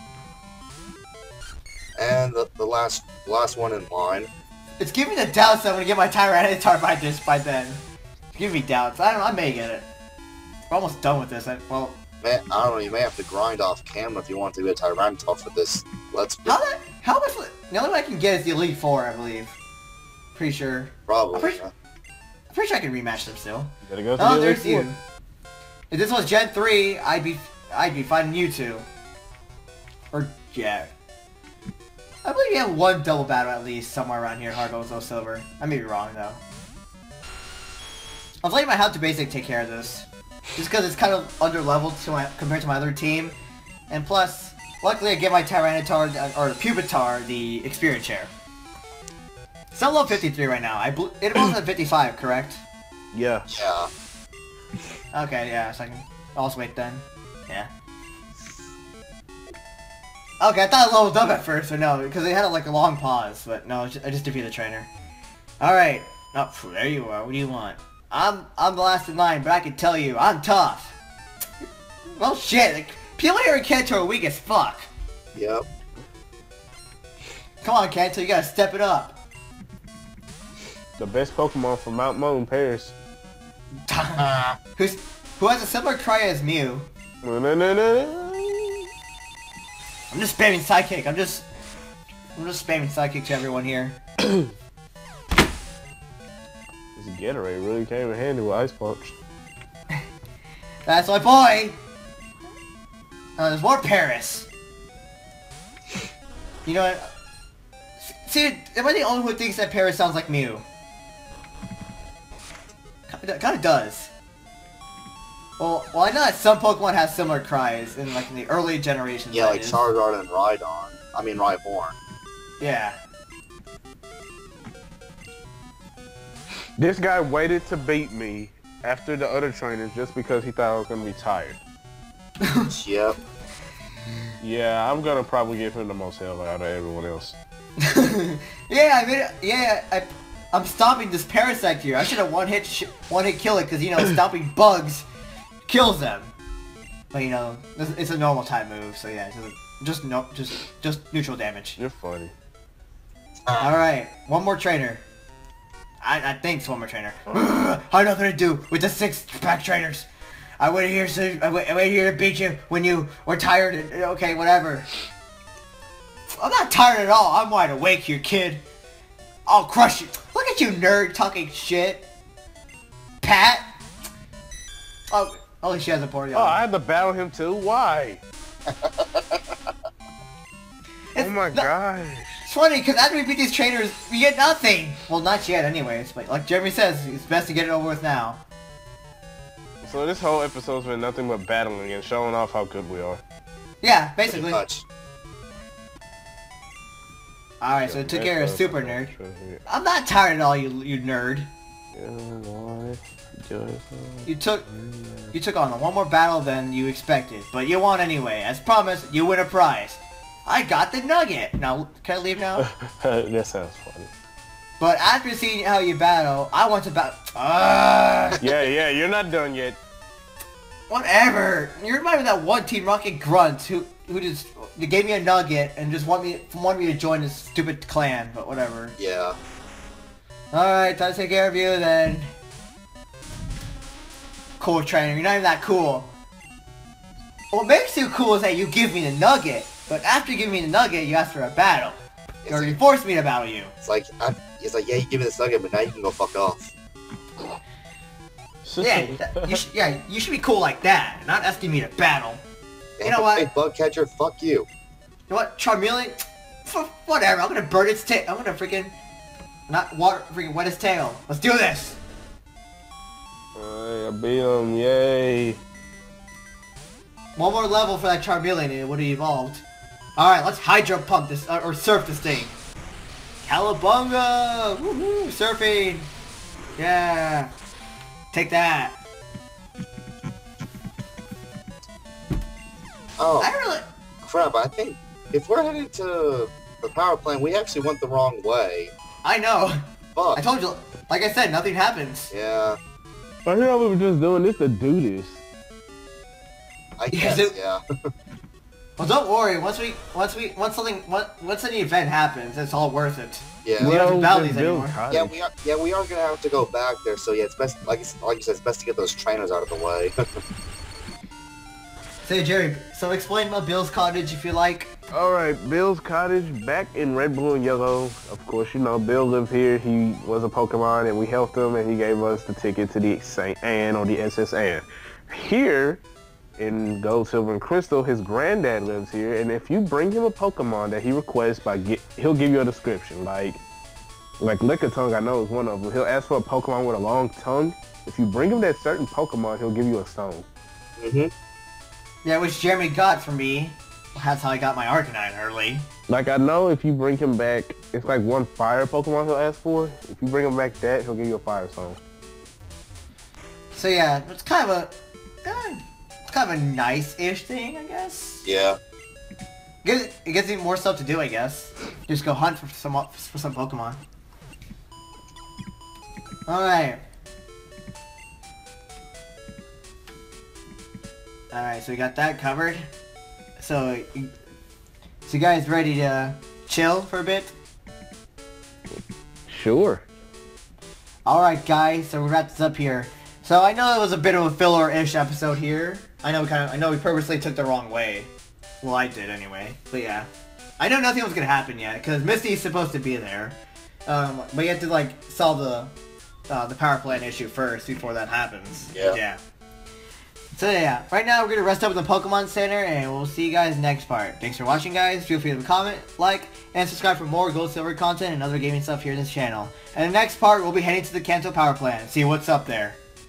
And the, the last last one in line. It's giving me the doubts that I'm gonna get my Tyranitar by this by then. It's giving me doubts. I don't know, I may get it. We're almost done with this. I, well, Man, I don't know. You may have to grind off camera if you want to get Tyranitar for this. Let's how that, how much, the only way I can get is the Elite Four, I believe. Pretty sure. I'm probably. pretty, I'm pretty sure I can rematch them still. Gotta go to Oh, the there's Elite you. If this was Gen 3, I'd be I'd be fighting you two. Or Jack. I believe you have one double battle at least somewhere around here, Heart Gold, Soul Silver. I may be wrong though. I was letting my HowToBasic take care of this. Just because it's kind of under leveled to my compared to my other team. And plus, luckily I get my Tyranitar, uh, or Pupitar, the experience share. It's not level 53 right now. I bel it was at 55, correct? Yeah. Yeah. Okay, yeah, so I can also wait then. Yeah. Okay, I thought I leveled up at first, but no, because they had like a long pause, but no, I I just defeated the trainer. Alright. Oh, there you are. What do you want? I'm I'm the last in line, but I can tell you, I'm tough. well, shit. Like, Peeler and Kanto are weak as fuck. Yep. Come on, Kanto, you gotta step it up. The best Pokemon from Mount Moon, Paras. Who's who has a similar cry as Mew? I'm just spamming sidekick. I'm just I'm just spamming sidekick to everyone here. This Gatorade really came in handy with Ice Punch. That's my boy! Oh, there's more Paras! You know what? See, am I the only one who thinks that Paras sounds like Mew? Kinda does. Well, well, I know that some Pokemon have similar cries in like in the early generations. Yeah, like is. Charizard and Rhydon. I mean Rhyhorn. Yeah. This guy waited to beat me after the other trainers just because he thought I was gonna be tired. yep. Yeah, I'm gonna probably give him the most hell out of everyone else. yeah, I mean, yeah, I, I'm stopping this Parasect here. I should have one hit, sh one hit kill it because you know stopping bugs kills them. But you know, it's, it's a normal type move, so yeah, just, just no, just just neutral damage. You're funny. Ah. All right, one more trainer. I, I think it's one more trainer. I have nothing to do with the six pack trainers. I wait here, so I wait, I wait here to beat you when you were tired. And, uh, okay, whatever. I'm not tired at all. I'm wide awake here, kid. I'll crush you. Look at you, nerd, talking shit. Pat. Oh, oh, she has a party Oh, I had to battle him too? Why? Oh my no- gosh. It's funny because after we beat these trainers, we get nothing. Well, not yet, anyways. But like Jeremy says, it's best to get it over with now. So this whole episode's been nothing but battling and showing off how good we are. Yeah, basically. much. All right, so it took care of Super Nerd. I'm not tired at all, you you nerd. You took you took on one more battle than you expected, but you won anyway. As promised, you win a prize. I got the nugget. Now, can I leave now? that sounds funny. but after seeing how you battle, I want to battle. Uh, Yeah, yeah, you're not done yet. whatever. You remind me of that one Team Rocket grunt who who just they gave me a nugget and just want me wanted me to join this stupid clan. But whatever. Yeah. All right, time to take care of you then. Cool trainer, you're not even that cool. What makes you cool is that you give me the nugget, but after you give me the nugget, you ask for a battle. It's Or you like, force me to battle you. it's like, I, it's like, yeah, you give me this nugget, but now you can go fuck off. Yeah, that- you should, yeah, you should be cool like that, not asking me to battle. You know what? Hey, bug catcher, fuck you. You know what, Charmeleon? F- whatever, I'm gonna burn its tail. I'm gonna freaking not water, freaking wet its tail. Let's do this. Alright, I beat him, yay. One more level for that Charmeleon and it would have evolved. Alright, let's Hydro Pump this, uh, or surf this thing. Calabunga! Woohoo! Surfing! Yeah! Take that! Oh, I really... crap, I think if we're headed to the power plant, we actually went the wrong way. I know! Fuck. I told you, like I said, nothing happens. Yeah, I thought we were just doing this to do this. I Yeah, guess, so- yeah. Well, don't worry, once we, once we, once something, once, once an event happens, it's all worth it. yeah. We don't have to battle then these Bill anymore. Cottage. Yeah, we are. Yeah, we are gonna have to go back there. So yeah, it's best. Like, it's- like you said, it's best to get those trainers out of the way. Say, Jerry, so explain about Bill's Cottage if you like. Alright, Bill's Cottage, back in red, blue, and yellow. Of course, you know, Bill lived here. He was a Pokemon, and we helped him, and he gave us the ticket to the St. Anne or the SS Anne. Here, in Gold, Silver, and Crystal, his granddad lives here, and if you bring him a Pokemon that he requests, by get, he'll give you a description. Like, like Lickitung, I know is one of them. He'll ask for a Pokemon with a long tongue. If you bring him that certain Pokemon, he'll give you a stone. hmm Yeah, which Jeremy got for me. That's how I got my Arcanine early. Like I know if you bring him back, it's like one fire Pokemon he'll ask for. If you bring him back that, he'll give you a Fire Stone. So yeah, it's kind of a, eh, it's kind of a nice-ish thing, I guess. Yeah. Gives, it gives me more stuff to do, I guess. Just go hunt for some for some Pokemon. All right. All right, so we got that covered. So, so you guys ready to chill for a bit? Sure. All right, guys. So we wrap this up here. So I know it was a bit of a filler-ish episode here. I know we kind of, I know we purposely took the wrong way. Well, I did anyway. But yeah, I know nothing was gonna happen yet because Misty's supposed to be there. Um, but you have to like solve the uh, the power plant issue first before that happens. Yeah. Yeah. So yeah, right now we're gonna rest up in the Pokemon Center, and we'll see you guys next part. Thanks for watching, guys. Feel free to comment, like, and subscribe for more Gold Silver content and other gaming stuff here in this channel. And the next part, we'll be heading to the Kanto Power Plant, see what's up there.